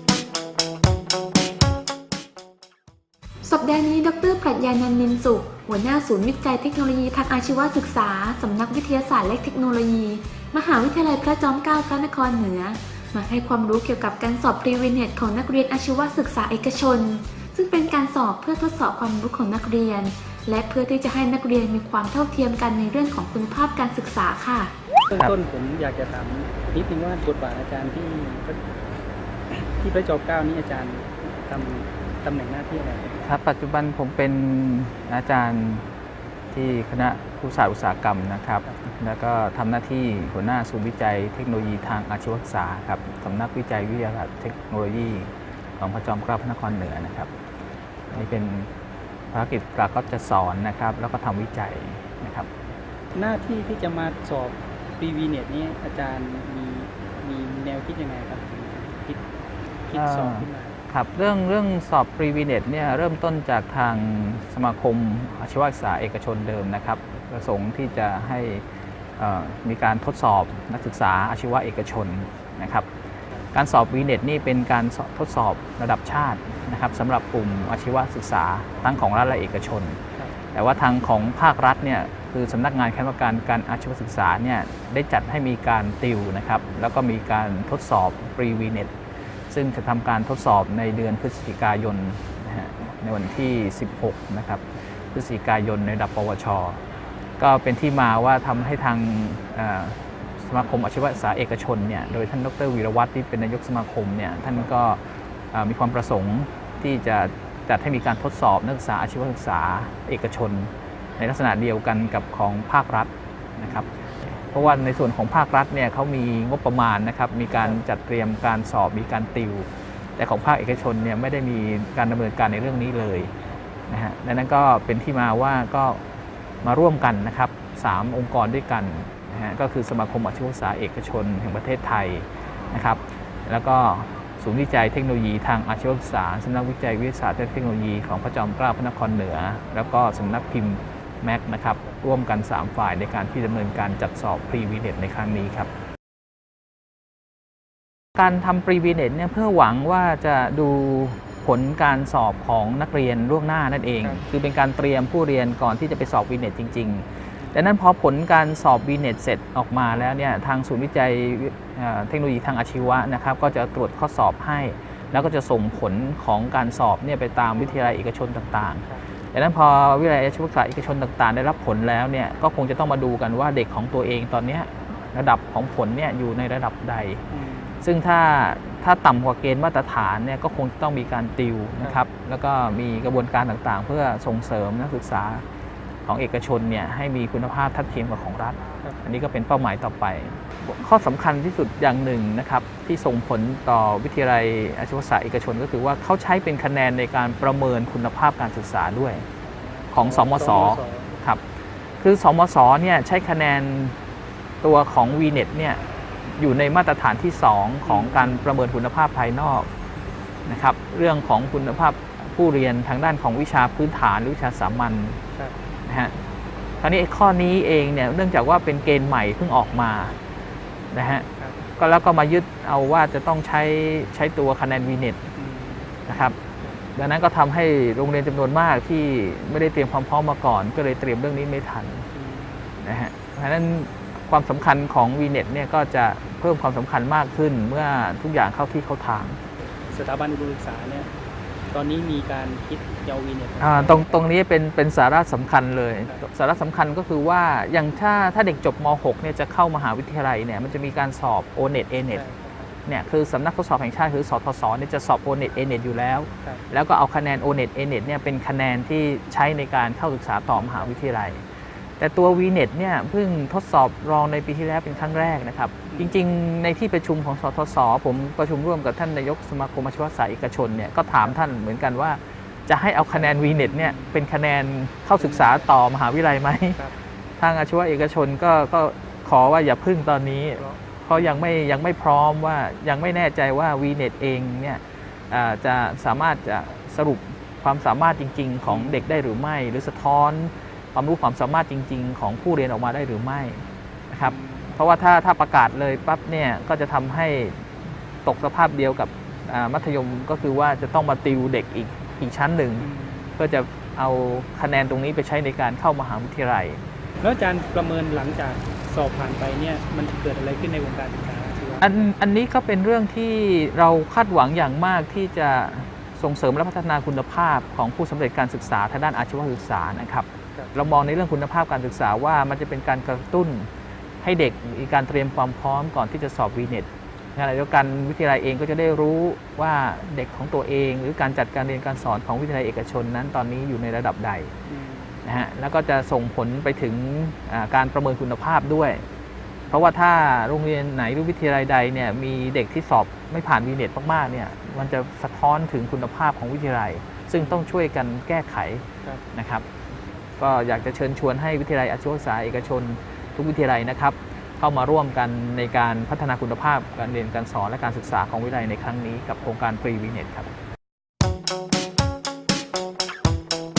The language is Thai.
ปดาห์นี้ ดรปรัชญานันนินสุข หัวหน้าศูนย์วิจัยเทคโนโลยีทางอาชีวศึกษา สำนักวิทยาศาสตร์และเทคโนโลยี มหาวิทยาลัยพระจอมเกล้าพระนครเหนือ มาให้ความรู้เกี่ยวกับการสอบพรีเวเนตของนักเรียนอาชีวศึกษาเอกชน ซึ่งเป็นการสอบเพื่อทดสอบความรู้ของนักเรียน และเพื่อที่จะให้นักเรียนมีความเท่าเทียมกันในเรื่องของคุณภาพการศึกษาค่ะ เบื้องต้นผมอยากจะถามนิดนึงว่าบทบาทอาจารย์ที่ที่พระจอมเกล้านี่อาจารย์ทำตำแหน่งหน้าที่อะไรครับปัจจุบันผมเป็นอาจารย์ที่คณะครุศาสตร์อุตสาหกรรมนะครับ แล้วก็ทำหน้าที่หัวหน้าศูนย์วิจัยเทคโนโลยีทางอาชีวศึกษาครับสำนักวิจัยวิทยาศาสตร์เทคโนโลยี ของพระจอมเกล้าพระนครเหนือนะครับนี่เป็น ภารกิจหลักก็จะสอนนะครับ แล้วก็ทำวิจัยนะครับ หน้าที่ที่จะมาสอบปรีวีเน็ตนี้อาจารย์มีมีแนวคิดยังไงครับคิดคิดอ่าสอบขึ้นมาครับเรื่องเรื่องสอบปรีวีเน็ตเนี่ยเริ่มต้นจากทางสมาคมอาชีวศึกษาเอกชนเดิมนะครับ ประสงค์ที่จะให้เอ่อมีการทดสอบนักศึกษาอาชีวะเอกชนนะครับ การสอบวีเน็ตนี่เป็นการสอบทดสอบระดับชาตินะครับสำหรับกลุ่มอาชีวศึกษาทั้งของรัฐและเอกชนครับแต่ว่าทางของภาครัฐเนี่ยคือสำนักงานคณะกรรมการการอาชีวศึกษาเนี่ยได้จัดให้มีการติวนะครับแล้วก็มีการทดสอบปรีวีเน็ตซึ่งจะทำการทดสอบในเดือนพฤศจิกายนนะฮะในวันที่ 16 นะครับพฤศจิกายนในระดับปวช ก็เป็นที่มาว่าทำให้ทางเอ่อ สมาคมอาชีวศึกษาเอกชนเนี่ยโดยท่านดรวีรวัตรที่เป็นนายกสมาคมเนี่ยท่านก็มีความประสงค์ที่จะจัดให้มีการทดสอบนักศึกษาอาชีวศึกษาเอกชน ในลักษณะเดียวกันกับของภาครัฐนะครับเพราะว่าในส่วนของภาครัฐเนี่ยเขามีงบประมาณนะครับมีการจัดเตรียมการสอบมีการติว แต่ของภาคเอกชนเนี่ยไม่ได้มีการดำเนินการในเรื่องนี้เลยนะฮะดังนั้นก็เป็นที่มาว่าก็มาร่วมกันนะครับสามองค์กรด้วยกัน นะฮะก็คือสมาคมอาชีวศึกษาเอกชนแห่งประเทศไทยนะครับ แล้วก็ศูนย์วิจัยเทคโนโลยีทางอาชีวศึกษาสำนักวิจัยวิทยาศาสตร์และเทคโนโลยีของพระจอมเกล้าพระนครเหนือ แล้วก็สำนักพิมพ์แม็กนะครับร่วมกัน 3 ฝ่ายในการที่ดำเนินการจัดสอบพรีวีเน็ตในครั้งนี้ครับ การทำปรีวีเน็ตเนี่ยเพื่อหวังว่าจะดูผลการสอบของนักเรียนล่วงหน้านั่นเองครับคือเป็นการเตรียมผู้เรียนก่อนที่จะไปสอบวีเน็ตจริง ๆ ดังนั้นพอผลการสอบวีเน็ตเสร็จออกมาแล้วเนี่ยทางศูนย์วิจัยเอ่อเทคโนโลยีทางอาชีวะนะครับก็จะตรวจข้อสอบให้ แล้วก็จะส่งผลของการสอบเนี่ยไปตามวิทยาลัยเอกชนต่างๆดังนั้นพอวิทยาลัยอาชีวศึกษาเอกชนต่างๆ ได้รับผลแล้วเนี่ยก็คงจะต้องมาดูกันว่าเด็กของตัวเองตอนเนี้ยระดับของผลเนี่ยอยู่ในระดับใดอืมซึ่งถ้าถ้าต่ำกว่าเกณฑ์มาตรฐานเนี่ยก็คงจะต้องมีการติวนะครับแล้วก็มีกระบวนการต่างๆ เพื่อส่งเสริมนักศึกษา ของเอกชนเนี่ยให้มีคุณภาพทัดเทียมกับของรัฐครับอันนี้ก็เป็นเป้าหมายต่อไป ข้อสำคัญที่สุดอย่างหนึ่งนะครับที่ส่งผลต่อวิทยาลัยอาชีวศึกษาเอกชน ก็คือว่าเขาใช้เป็นคะแนนในการประเมินคุณภาพการศึกษาด้วยของสมศครับคือสมศเนี่ยใช้คะแนนตัวของ VNet เนี่ยอยู่ในมาตรฐานที่ 2 ของการประเมินคุณภาพภายนอกนะครับ เรื่องของคุณภาพผู้เรียนทางด้านของวิชาพื้นฐานหรือวิชาสามัญครับ นะฮะคราวนี้ไอ้ข้อนี้เองเนี่ยเนื่องจากว่าเป็นเกณฑ์ใหม่เพิ่งออกมานะฮะครับก็แล้วก็มายึดเอาว่าจะต้องใช้ใช้ตัวคะแนน VNet อืมนะครับดังนั้นก็ทำให้โรงเรียนจำนวนมากที่ไม่ได้เตรียมความพร้อมมาก่อน ก็เลยเตรียมเรื่องนี้ไม่ทันอืมนะฮะเพราะฉะนั้นความสำคัญของ VNet เนี่ยก็จะเพิ่มความสำคัญมากขึ้นเมื่อทุกอย่างเข้าที่เข้าทาง สถาบันอุดมศึกษาเนี่ย ตอนนี้มีการคิดเยาวีเน็ตอ่าตรงตรงนี้เป็นเป็นสาระสำคัญเลย สาระสำคัญก็คือว่าอย่างถ้าถ้าเด็กจบม .6 เนี่ยจะเข้ามหาวิทยาลัยเนี่ยมันจะมีการสอบ O-NET A-NET เนี่ยคือสำนักทดสอบแห่งชาติคือสทศเนี่ยจะสอบ O-NET A-NET อยู่แล้วครับแล้วก็เอาคะแนน O-NET A-NET เนี่ยเป็นคะแนนที่ใช้ในการเข้าศึกษาต่อมหาวิทยาลัย แต่ตัว VNet เนี่ยเพิ่งทดสอบรองในปีที่แล้วเป็นครั้งแรกนะครับ จริงๆ ในที่ประชุมของสทศผมประชุมร่วมกับท่านนายกสมาคมอาชีวศึกษาเอกชนเนี่ยก็ถามท่านเหมือนกันว่า จะให้เอาคะแนน VNet เนี่ยเป็นคะแนนเข้าศึกษาต่อมหาวิทยาลัยไหมครับทางอาชีวะเอกชนก็ก็ขอว่าอย่าพึ่งตอนนี้เพราะเพราะยังไม่ยังไม่พร้อมว่ายังไม่แน่ใจว่า VNet เองเนี่ยอ่าจะสามารถจะสรุปความสามารถจริง ๆ ของเด็กได้หรือไม่ หรือสะท้อน ความรู้ความสามารถจริง ๆ ของผู้เรียนออกมาได้หรือไม่นะครับเพราะว่าถ้าถ้าประกาศเลยปั๊บเนี่ยก็จะทำให้ตกสภาพเดียวกับอ่ามัธยมก็คือว่าจะต้องมาติวเด็กอีกอีกชั้นหนึ่งอืมเพื่อจะเอาคะแนนตรงนี้ไปใช้ในการเข้ามหาวิทยาลัย แล้วอาจารย์ประเมินหลังจากสอบผ่านไปเนี่ยมันจะเกิดอะไรขึ้นในวงการศึกษาอาชีวะอันอันนี้ก็เป็นเรื่องที่เราคาดหวังอย่างมากที่จะส่งเสริมและพัฒนาคุณภาพของผู้สำเร็จการศึกษาทางด้านอาชีวศึกษานะครับครับ เรามองในเรื่องคุณภาพการศึกษาว่ามันจะเป็นการกระตุ้นให้เด็กมีการเตรียมความพร้อมก่อนที่จะสอบวีเน็ตขณะเดียวกันวิทยาลัยเองก็จะได้รู้ว่าเด็กของตัวเอง หรือการจัดการเรียนการสอนของวิทยาลัยเอกชนนั้นตอนนี้อยู่ในระดับใดอืมนะฮะแล้วก็จะส่งผลไปถึงอ่าการประเมินคุณภาพด้วย เพราะว่าถ้าโรงเรียนไหนหรือวิทยาลัยใดเนี่ยมีเด็กที่สอบไม่ผ่านวีเน็ตมากๆเนี่ยมันจะสะท้อนถึงคุณภาพของวิทยาลัย ซึ่งต้องช่วยกันแก้ไขครับนะครับ ก็อยากจะเชิญชวนให้วิทยาลัยอาชีวศึกษาเอกชน ทุกวิทยาลัยนะครับ เข้ามาร่วมกันในการพัฒนาคุณภาพการเรียนการสอนและการศึกษาของวิทยาลัยในครั้งนี้กับโครงการปรีวีเน็ตครับ